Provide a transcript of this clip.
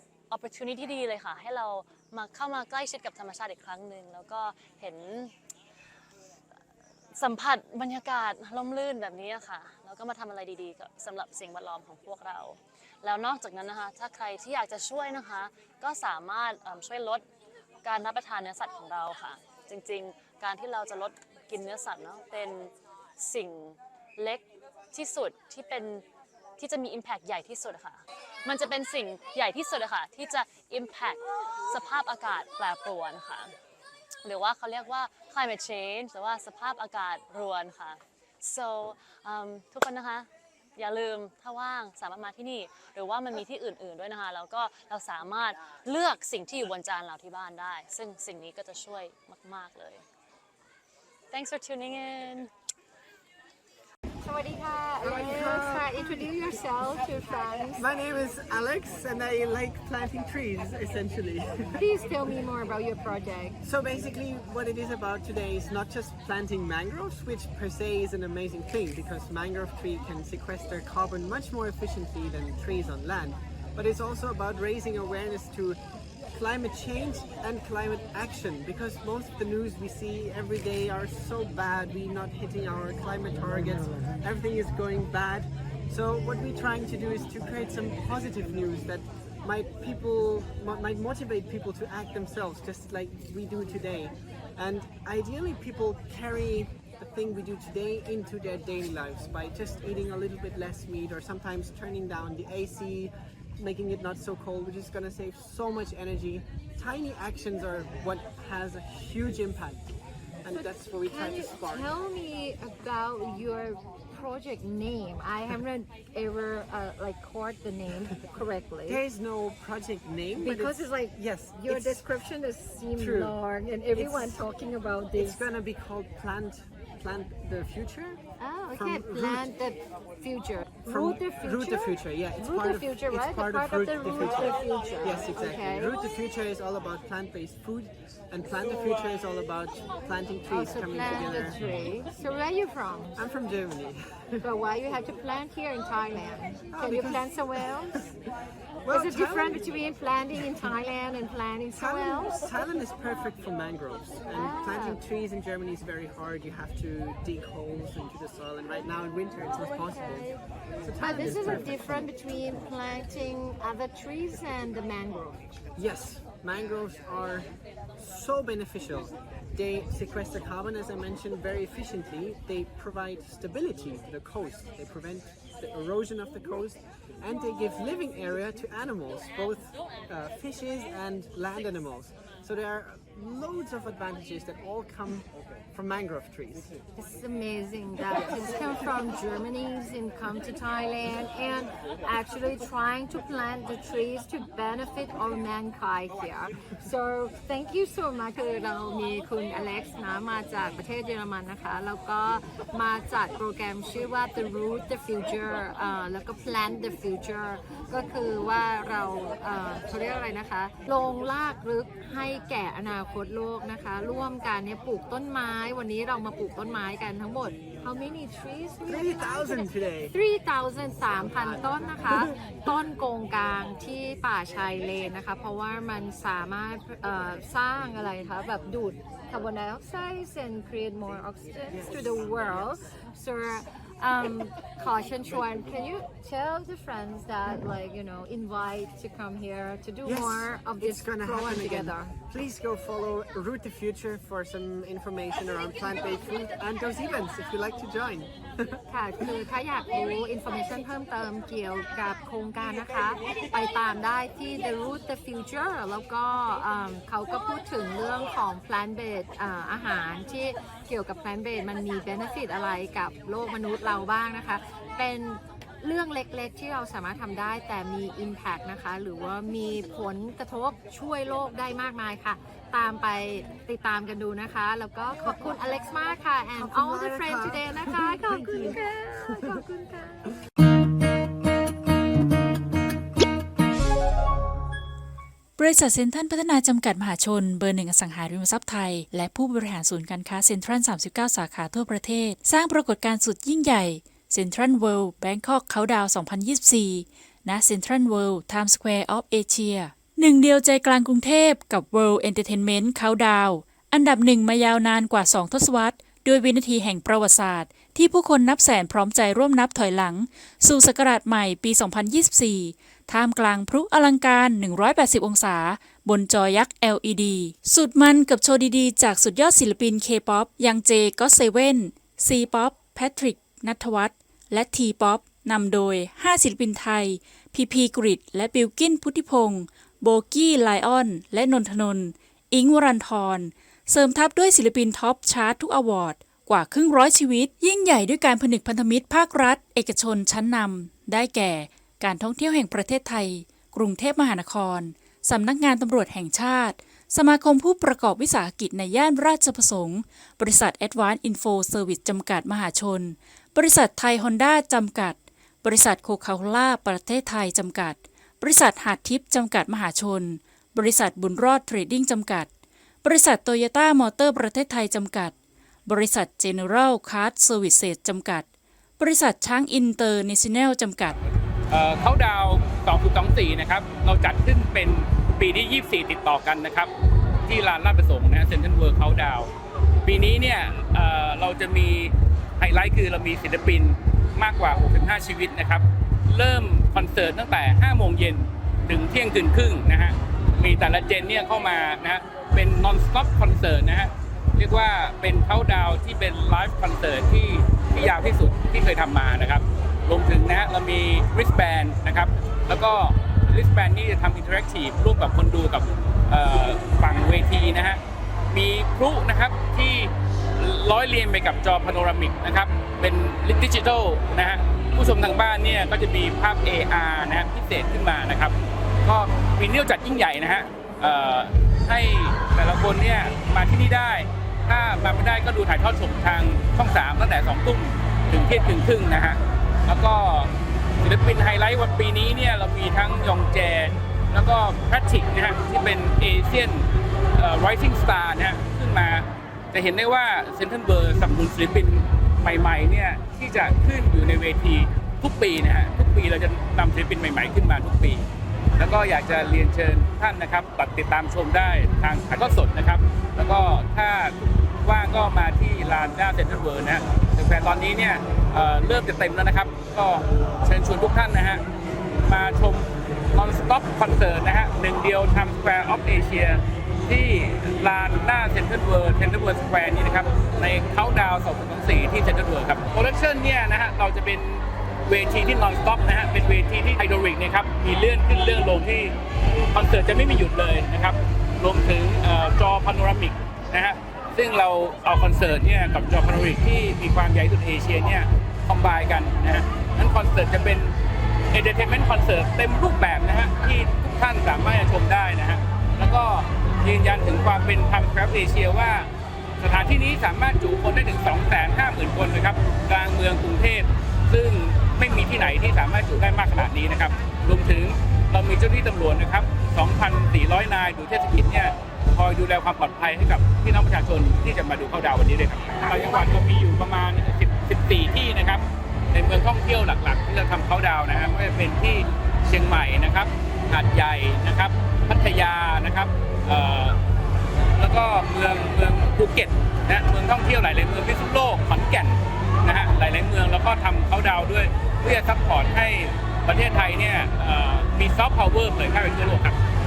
opportunity ที่ดีเลยค่ะ ให้เรามาเข้ามาใกล้ชิดกับธรรมชาติอีกครั้งหนึ่งแล้วก็เห็น สัมผัสบรรยากาศร่มรื่นแบบนี้อะค่ะแล้วก็มาทำอะไรดีๆกับสำหรับสิ่งแวดล้อมของพวกเรา แล้วนอกจากนั้นนะคะ ถ้าใครที่อยากจะช่วยนะคะ ก็สามารถช่วยลดการรับประทานเนื้อสัตว์ของเราค่ะ จริงๆ การที่เราจะลดกินเนื้อสัตว์เนาะเป็นสิ่งเล็กที่สุดที่เป็นที่จะมี Impact ใหญ่ที่สุดอะค่ะ มันจะเป็นสิ่งใหญ่ที่สุดอะค่ะ ที่จะ Impact สภาพอากาศแปรปรวนค่ะ หรือว่าเขาเรียกว่า climate change หรือว่าสภาพอากาศรวนค่ะ so um, ทุกคนนะคะ อย่าลืมถ้าว่างสามารถมาที่นี่ หรือว่ามันมีที่อื่นๆด้วยนะคะ แล้วก็เราสามารถเลือกสิ่งที่อยู่บนจานเราที่บ้านได้ ซึ่งสิ่งนี้ก็จะช่วยมาก ๆ เลย thanks for tuning in Introduce yourself to your friends. My name is Alex, and I like planting trees, essentially. Please tell me more about your project. So basically, what it is about today is not just planting mangroves, which per se is an amazing thing because mangrove tree can sequester carbon much more efficiently than trees on land. But it's also about raising awareness to climate change and climate action because most of the news we see every day are so bad. We're not hitting our climate targets. Everything is going bad. So what we're trying to do is to create some positive news that might people might motivate people to act themselves, just like we do today. And ideally, people carry the thing we do today into their daily lives by just eating a little bit less meat or sometimes turning down the AC, making it not so cold, which is going to save so much energy. Tiny actions are what has a huge impact. And that's what we try to spark. tell me about your project name? I haven't ever uh, like caught the name correctly. There is no project name because it's like yes, your it's, description is seem True. long and everyone It's- talking about this. it's gonna be called plant plant the future. Oh, okay. root- Plan the future. From root the future. Root the future, yeah. It's root part the of, future, it's right? part, the of, part root the the root future. the future. Yes, exactly. Okay. Root the future is all about plant-based food, and plant the future is all about planting trees Also coming plant together. the tree. So where are you from? I'm from Germany. But why you have to plant here in Thailand? Oh, Can you plant somewhere else? Well, is it different between planting in Thailand and planting somewhere Thailand, else? Thailand is perfect for mangroves, and Ah. planting trees in Germany is very hard. You have to dig holes into the soil, and right now in winter it's not possible. So But this is a perfect. difference between planting other trees and the mangrove. Yes, mangroves are so beneficial. They sequester carbon, as I mentioned, very efficiently. They provide stability to the coast. They prevent the erosion of the coast, and they give living area to animals, both uh, fishes and land animals. So there are loads of advantages that all come from mangrove trees. It's amazing that this come from Germany and come to Thailand and actually trying to plant the trees to benefit all mankind here. So thank you so much คือเรามีคุณอเล็กซ์นะมาจากประเทศเยอรมันนะคะแล้วก็มาจัดโปรแกรมชื่อว่า The Root the Future แล้วก็ Plant the Future ก็คือว่าเราเอ่อเขาเรียกอะไรนะคะ ลงลากลึกให้แก่อนาคตโลกนะคะ ร่วมกันเนี่ยปลูกต้นไม้ วันนี้เรามาปลูกต้นไม้กันทั้งหมด How many trees we have? 3,000 today. 3,300 ต้นนะคะ ต้นโกงกลางที่ป่าชายเลนนะคะ เพราะว่ามันสามารถเอ่อสร้างอะไรคะแบบดูดคาร์บอนไดออกไซด์ and create more oxygen to the world so um, Kosh can you tell the friends that, like, you know, invite to come here to do yes, more of this kind gonna together? Again. Please go follow Root the Future for some information around plant-based food and those events if you'd like to join. ค่ะ คือถ้าอยากรู้อินโฟเมชันเพิ่มเติมเกี่ยวกับโครงการนะคะ ไปตามได้ที่ The Root the Future แล้วก็เขาก็พูดถึงเรื่องของ plant based อ่าอาหารที่เกี่ยวกับ plant based มันมี benefit อะไรกับโลกมนุษย์เราบ้างนะคะ เป็น เรื่องเล็กๆ ที่เราสามารถทำได้แต่มี impact นะคะ หรือว่ามีผลกระทบช่วยโลกได้มากมายค่ะ ตามไปติดตามกันดูนะคะ แล้วก็ขอบคุณอเล็กซ์มากค่ะ and ขอบคุณ all the มาก friends ค่ะ today นะคะ ขอบคุณค่ะ ขอบคุณค่ะ บริษัทเซ็นทรัลพัฒนาจำกัดมหาชน เบอร์หนึ่งอสังหาริมทรัพย์ไทย และผู้บริหารศูนย์การค้าเซ็นทรัล39 สาขาทั่วประเทศ สร้างปรากฏการณ์สุดยิ่งใหญ่ เซ็นทรัลเวิลด์แบงคอกเขาดาว 2024 ณเซ็นทรัลเวิลด์ไทม์สแควร์ออฟเอเชียหนึ่งเดียวใจกลางกรุงเทพกับ World Entertainment Countdown อันดับหนึ่งมายาวนานกว่า 2 ทศวรรษ ด้วยวินาทีแห่งประวัติศาสตร์ ที่ผู้คนนับแสนพร้อมใจร่วมนับถอยหลัง สู่ศักราชใหม่ปี 2024 ท่ามกลางพลุอลังการ 180 องศา บนจอยักษ์ LED สุดมันกับโชว์ดีๆ จากสุดยอดศิลปิน K-POP ยังเจก็เซเว่น C-POP แพทริกนัทวัฒน์ และ T-POP นำโดย 5 ศิลปินไทย พีพีกริดและบิลกินพุทธิพงศ์โบกี้ไลออน และนนทนน์อิงวรันทร เสริมทัพด้วยศิลปินท็อปชาร์ตทุกอวอร์ด กว่าครึ่งร้อยชีวิต ยิ่งใหญ่ด้วยการผนึกพันธมิตรภาครัฐ เอกชนชั้นนำได้แก่ การท่องเที่ยวแห่งประเทศไทย กรุงเทพมหานคร สำนักงานตำรวจแห่งชาติ สมาคมผู้ประกอบวิสาหกิจในย่านราชประสงค์ บริษัท Advanced Info Service จำกัดมหาชน บริษัทไทยฮอนด้าจำกัด บริษัทโคคาโคล่าประเทศไทยจำกัด บริษัทหาดทิพย์จำกัดมหาชน บริษัทบุญรอดเทรดดิ้งจำกัด บริษัทโตโยต้ามอเตอร์ประเทศไทยจำกัด บริษัท General Card Services จำกัด บริษัทช้างอินเตอร์เนชั่นแนลจำกัดเขาดาวน์2024 นะครับ เราจัดขึ้นเป็นปีที่ 24 ติดต่อกันนะครับ ที่ลานลาดประสงค์นะเซ็นทรัลเวิร์เขาดาว ปีนี้เนี่ยเราจะมีไฮไลท์คือเรามีศิลปินมากกว่า 65 ชีวิตนะครับ เริ่มคอนเสิร์ตตั้งแต่ 5 โมงเย็นถึงเที่ยงคืนครึ่งนะฮะ มีแต่ละเจนเนี่ยเข้ามานะฮะ เป็น non stop คอนเสิร์ตนะฮะ เรียกว่าเป็นเขาดาวที่เป็นไลฟ์คอนเสิร์ตที่ที่ยาวที่สุดที่เคยทำมานะครับรวมถึงนะฮะเรามี wristband นะครับ แล้วก็ wristband นี่จะทำอินเทอร์แอคทีฟร่วมกับคนดูกับฝั่งเวทีนะฮะ มีพลุนะครับที่ร้อยเรียงไปกับจอพาโนรามิกนะครับ เป็นดิจิทัลนะฮะผู้ชมทางบ้านเนี่ยก็จะมีภาพ AR นะฮะพิเศษขึ้นมานะครับ ก็มีเนื่อจัดยิ่งใหญ่นะฮะให้แต่ละคนเนี่ยมาที่นี่ได้ ถ้ามาไม่ได้ก็ดูถ่ายทอดสดทางช่อง 3 ตั้งแต่2ทุ่มถึงเที่ยงคืนครึ่งนะฮะแล้วก็ศิลปินไฮไลท์วันปีนี้เนี่ยเรามีทั้งยองแจ แล้วก็แพทริกนะฮะที่เป็นเอเชียน Rising Star นะฮะขึ้นมาจะเห็นได้ว่าเซนทรัลเบอร์สนับสนุนศิลปินใหม่ๆเนี่ยที่จะขึ้นอยู่ในเวทีทุกปีนะฮะทุกปีเราจะนำศิลปินใหม่ ๆ ขึ้นมาทุกปี แล้วก็อยากจะเรียนเชิญท่านนะครับตัดติดตามชมได้ทางถ่ายทอดสดนะครับ แล้วก็ถ้าว่างก็มาที่ลานหน้าเซ็นทรัลเวิร์นะฮะแต่ตอนนี้เนี่ยเเริ่มจะเต็มแล้วนะครับ ก็เชิญชวนทุกท่านนะฮะมาชม non stop concert นะฮะหนึ่งเดียวทำ Square of Asia ที่ลานหน้าเซ็นทรัลเวิร์เซ็นทรัลเวิร์สแควร์นี้นะครับ ในเขาดาว2024ที่เซ็นทรัลเวิร์ครับโปรดักชันเนี่ยนะฮะเราจะเป็นเวทีที่ non stop นะฮะ เป็นเวทีที่ไฮโดริกนะครับ มีเลื่อนขึ้นเลื่อนลงที่คอนเสิร์ตจะไม่มีหยุดเลยนะครับ รวมถึงออจอพาโนรามิกนะฮะ ซึ่งเราเอาคอนเสิร์ตเนี่ยกับจอพาโนรามิกที่มีความใหญ่สุดเอเชียเนี่ยคอมไบกันนะฮะนั้นคอนเสิร์ตจะเป็นเอนเตอร์เทนเมนต์คอนเสิร์ตเต็มรูปแบบนะฮะที่ทุกท่านสามารถชมได้นะฮะ ยืนยันถึงความเป็นทางแกร็บเอเชียว่า สถานที่นี้สามารถจุคนได้ถึง 250,000 คนนะครับกลางเมืองกรุงเทพ ซึ่งไม่มีที่ไหนที่สามารถจุได้มากขนาดนี้นะครับรวมถึงเรามีเจ้าหน้าที่ตำรวจนะครับ 2,400 นายดูเทศกิจเนี่ยคอยดูแลความปลอดภัยให้กับพี่น้องประชาชนที่จะมาดูเข้าดาววันนี้เลยครับต่าจังหวัดก็มีอยู่ประมาณ 14 ที่นะครับ ในเมืองท่องเที่ยวหลักๆ ที่เราทำเขาดาวน์นะฮะไม่ว่าจะเป็นที่เชียงใหม่นะครับหาดใหญ่นะครับ พัทยานะครับ เอ่อแล้วก็เมืองเมืองภูเก็ตนะเมืองท่องเที่ยวหลายๆเมืองพิษณุโลกขอนแก่นนะฮะหลายๆเมืองแล้วก็ทำเขาดาวด้วย เพื่อซัพพอร์ตให้ประเทศไทยเนี่ยเอ่อมีซอฟต์พาวเวอร์เผยแพร่ไปทั่วโลกครับ